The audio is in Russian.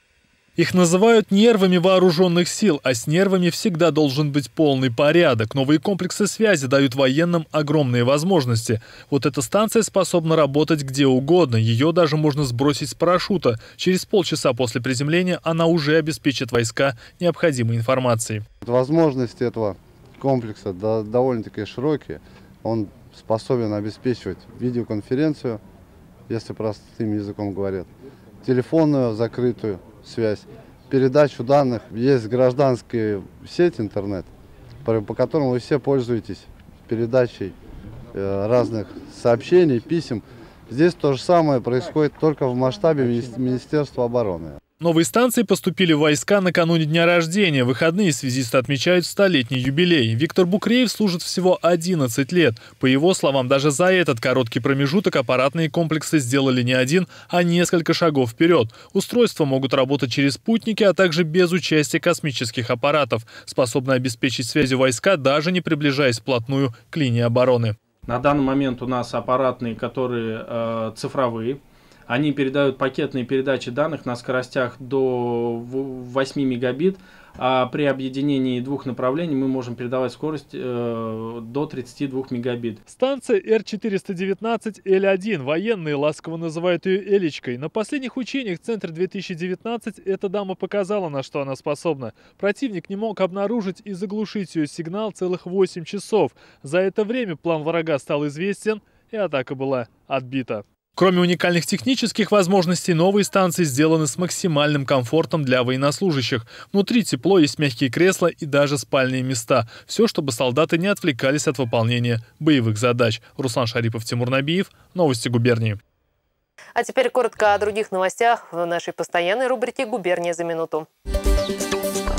Их называют нервами вооруженных сил, а с нервами всегда должен быть полный порядок. Новые комплексы связи дают военным огромные возможности. Вот эта станция способна работать где угодно. Ее даже можно сбросить с парашюта. Через полчаса после приземления она уже обеспечит войска необходимой информацией. Возможности этого комплекса довольно-таки широкие. Он способен обеспечивать видеоконференцию, если простым языком говорят, телефонную закрытую связь, передачу данных. Есть гражданская сеть интернет, по, которому вы все пользуетесь передачей э, разных сообщений, писем. Здесь то же самое происходит только в масштабе Министерства обороны. Новые станции поступили в войска накануне дня рождения. выходные связисты отмечают столетний юбилей. Виктор Букреев служит всего 11 лет. По его словам, даже за этот короткий промежуток аппаратные комплексы сделали не один, а несколько шагов вперед. Устройства могут работать через спутники, а также без участия космических аппаратов, способны обеспечить связью войска, даже не приближаясь вплотную к линии обороны. На данный момент у нас аппаратные, которые э, цифровые, они передают пакетные передачи данных на скоростях до 8 мегабит, а при объединении двух направлений мы можем передавать скорость э, до 32 мегабит. Станция Р-419Л1. Военные ласково называют ее Элечкой. На последних учениях Центр 2019 эта дама показала, на что она способна. Противник не мог обнаружить и заглушить ее сигнал целых 8 часов. За это время план врага стал известен, и атака была отбита. Кроме уникальных технических возможностей, новые станции сделаны с максимальным комфортом для военнослужащих. Внутри тепло, есть мягкие кресла и даже спальные места. Все, чтобы солдаты не отвлекались от выполнения боевых задач. Руслан Шарипов, Тимур Набиев. Новости губернии. А теперь коротко о других новостях в нашей постоянной рубрике «Губерния за минуту».